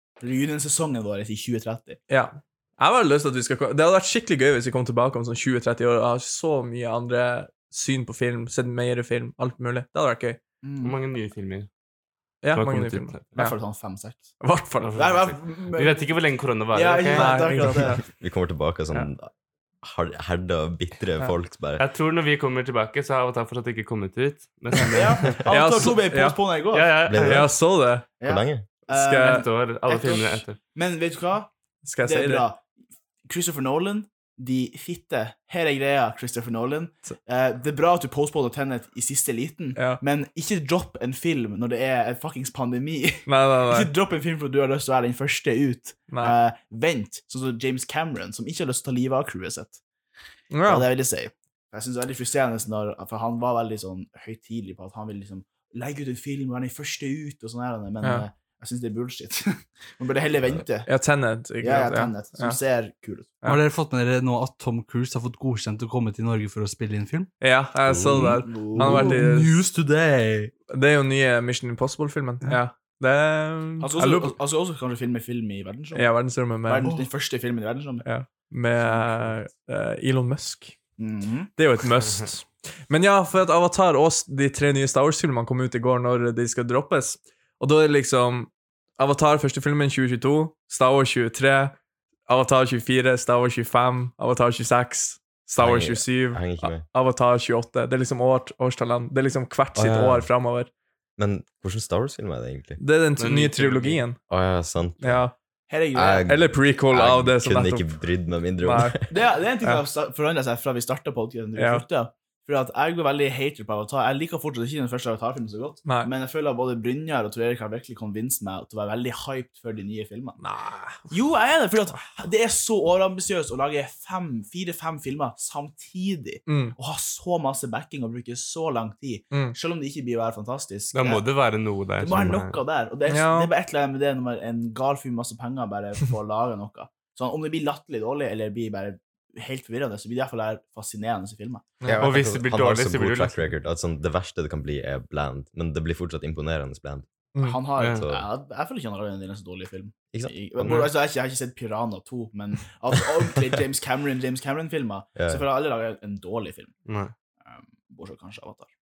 Reunion-sesongen vår i 2030. ja. Jeg har veldig lyst til at vi skal ko- Det hadde vært skikkelig gøy hvis vi kom tilbake om sånn 20-30 år og har så mye andre syn på film, sett mer film, alt mulig. Det hadde vært gøy. Hvor Mm. mange nye filmer? Ja, som har mange kommet nye filmer. ut? I hvert fall sånn fem-seks. I hvert fall. Nei, Vi vet ikke hvor lenge korona varer. Ja, ok? ikke sant, det er akkurat det. Vi kommer tilbake som har- herda og bitre Ja. folk. Bare. Jeg tror når vi kommer tilbake, så har Avatar fortsatt ikke kommet ut. Men Ja, Ja, Antar så- to ble ja. postpone i går. ja, ja, Ble det? Ja, så det. Ja. Hvor lenge? Skal Eh, jeg, ett år. Alle Ett år. filmene etter. Men vet du hva? skal jeg Det si er det? bra. Christopher Nolan, de fitte. Her er greia, Christopher Nolan. Eh, det er bra at du postponer Tenet i siste liten, Ja. men ikke dropp en film når det er en fuckings pandemi. Nei, nei, nei. ikke dropp en film fordi du har lyst til å være den første ut. nei. Eh, vent, sånn som James Cameron, som ikke har lyst til å ta livet av crewet sitt. Ja. Ja. Det vil jeg si. Jeg synes det er veldig frustrerende, når, for han var veldig sånn høytidelig på at han ville liksom legge ut en film og være den første ut, og sånn her, men Ja. eh, jeg syns det er bullshit. Man burde heller vente. Ja, Tenet. Ikke Ja, ja, sant? Ja. Tenet, som ser kul ut. Ja. Har dere fått med dere nå at Tom Cruise har fått godkjent å komme til Norge for å spille inn film? ja, jeg så det. der. Han har vært i- News today! Det er jo nye Mission Impossible-filmen. Ja. Det Han skal Jeg lurer på- Altså, også, han skal også kanskje filme film i verdensrommet. Ja, verdensrommet med, Verden, den første filmen i verdensrommet. med eh, Elon Musk. Mhm. Det er jo et must. Men ja, for at Avatar og s- de tre nye Star Wars-filmene kom ut i går når de skal droppes. Og da er det liksom Avatar første filmen 2022, Star Wars 23, Avatar 24, Star Wars 25, Avatar 26, Star Wars Jeg- 27, jeg henger ikke med. A- Avatar 28. Det er liksom år, årstallene. Det er liksom hvert Å, sitt ja, ja. år framover. Men hvordan Star Wars-film er det egentlig? Det er den t Den nye nye trilogien. Å ja, sant. Ja. Her er greia. Jeg, Eller prequel av det jeg som kunne ikke nettopp brydd meg mindre om Nei. det. Det, er- det er en ting Ja. som har forandra seg fra vi starta podkasten til vi Ja. slutta. For at jeg går veldig hater på Avatar. Jeg liker fortsatt ikke den første Avatar-filmen så godt. Nei. Men jeg føler at både Brynjar og Tor Erik har virkelig convinced meg til å være veldig hyped for de nye filmene. Nei. Jo, jeg er det, for at det er så overambisiøst å lage fem- fire-fem filmer samtidig. Mm, Å ha så masse backing og bruke så lang tid, mm. selv om det ikke blir å være fantastisk. Da må det være noe der. Det må være som er- noe der. Og det er, Ja. det er bare et eller annet med det når man- en gal fyr med masse penger bare får lage noe. Sånn, om det blir latterlig dårlig, eller blir bare helt forvirrende, så blir det i hvert fall her fascinerende filmer. og hvis det blir Han har dårlig, så så blir god det track liksom- record at sånn, det verste det kan bli, er bland, men det blir fortsatt imponerende bland. Mm. Han har, Ja. jeg, jeg føler ikke han har laget en eneste dårlig film. Ikke I- sant? Jeg, altså, jeg, har ikke- jeg har ikke sett Piranha 2, men av ordentlige James Cameron James Cameron-filmer Ja. så føler jeg alle lager en dårlig film. Nei. Um, bortsett kanskje Avatar.